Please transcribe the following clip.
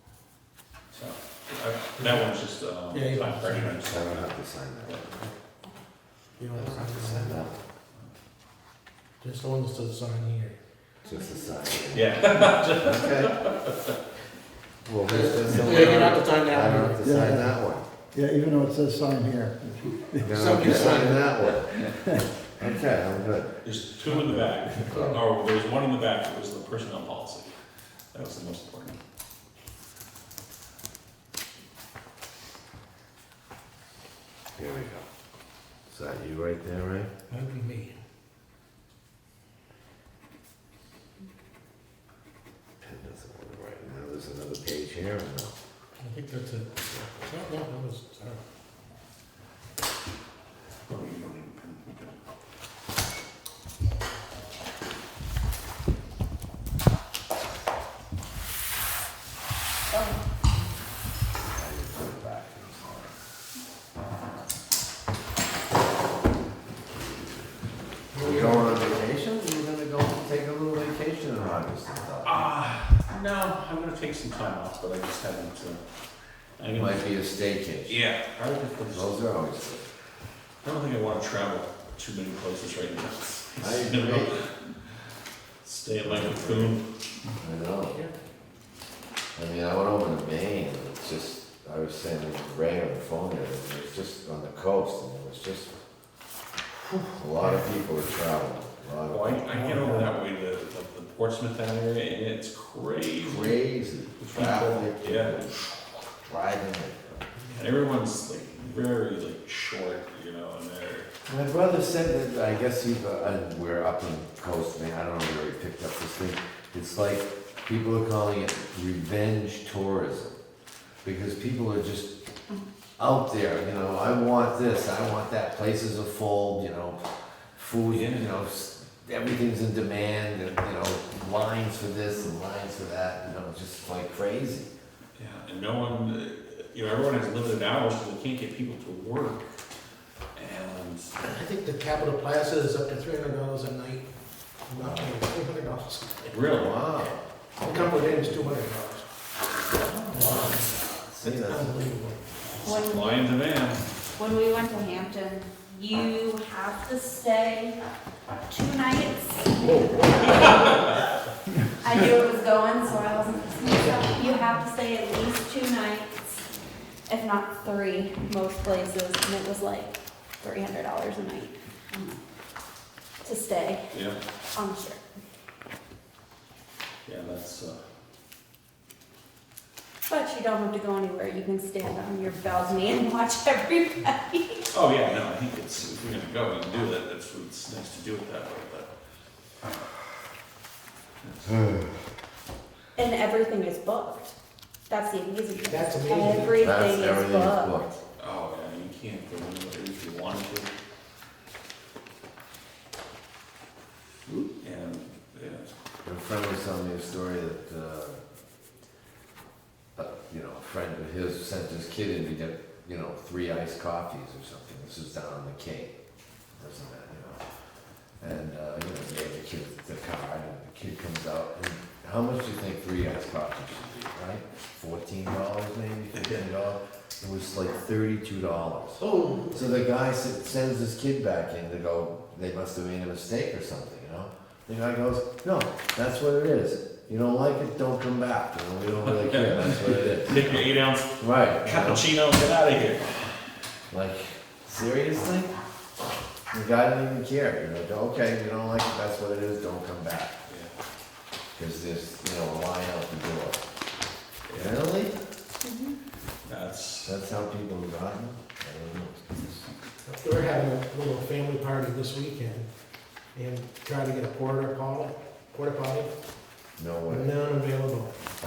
That one's just, um, Yeah, you- time pressure. I don't have to sign that. I You don't don't have have to to sign sign that. that. Just the one that says sign here. Just a sign. Yeah, Okay. Well, this is the Yeah, one. you don't have to I sign that don't one. have to Yeah. sign that one. Yeah, even though it says sign here. You don't have Somebody to sign sign it. that one. Okay, I'm good. there's two in the back, or there's one in the back, it was the personnel policy. That was the most important. Here we go. Is that you right there, Ray? That would be me. Pen doesn't want to write. Now there's another page here and now. I think that's it. No, no, that was, sorry. We going on vacation? We're gonna go take a little vacation in August and stuff. Ah, no, I'm gonna take some time off, but I just haven't, uh, I It know, might be a staycation. yeah, I don't think I was- Those are always good. I don't think I wanna travel too many places right now. I You know, agree. Stay at Lake Coon, I know. I mean, I went over to Maine, and it's just, I was saying to Ray on the phone, there, and it was just on the coast, and it was just, a lot of people were traveling, a well, I, lot I get over that way to, to the Portsmouth that area, and it's crazy. of crazy The people, traffic. Yeah, Driving. and everyone's like very like short, you know, and they're, My brother said that, I guess you've, uh, and we're up in coast, Maine, I don't know where he picked up this thing, it's like, people are calling it revenge tourism, because people are just out there, you know, I want this, I want that, places are full, you know, food, you know, s- everything's in demand, and, you know, lines for this and lines for that, you know, just like crazy. Yeah, and no one, uh, you know, everyone has limited hours, so they can't get people to work. And I think the Capitol Plaza is up to three hundred dollars a night. I'm not kidding, three hundred dollars. really, Wow, A couple of days, two hundred dollars. see, that's, Unbelievable. When, supply and demand. when we went to Hampton, you have to stay two nights. I knew it was going, so I wasn't, you have to stay at least two nights, if not three, most places, and it was like three hundred dollars a night um, to stay Yeah, on the ship. yeah, that's, uh, But you don't have to go anywhere, you can stand on your balcony and watch everybody. oh, yeah, no, I think it's, if you're gonna go and do that, that's, it's nice to do it that way, but. And everything is booked. That's the amazing thing. That's amazing. Everything that's, is everything's booked. booked. Oh, yeah, you can't go anywhere if you want to. And, yeah, A friend was telling me a story that, uh, uh, you know, a friend of his sent his kid in to get, you know, three iced coffees or something. This was down on the Cape, doesn't that, you know? And, uh, you know, he gave the kid the card, and the kid comes out, and how much do you think three iced coffees should be, right? Fourteen dollars maybe, fifteen dollars? It was like thirty-two dollars. Oh, So the guy s- sends his kid back in to go, they must have made a mistake or something, you know? The guy goes, no, that's what it is. You don't like it, don't come back. You know, we don't really care, that's what it is. take your eight ounce Right. you know? cappuccino, and get out of here. Like, seriously? The guy didn't even care, you know, okay, you don't like it, that's what it is, don't come back. Yeah, Because there's, you know, a line out the door. Really? Mm-hmm. That's, That's how people have gotten? I don't know. We're having a little family party this weekend and trying to get a porta potty, porta potty, No way. none available.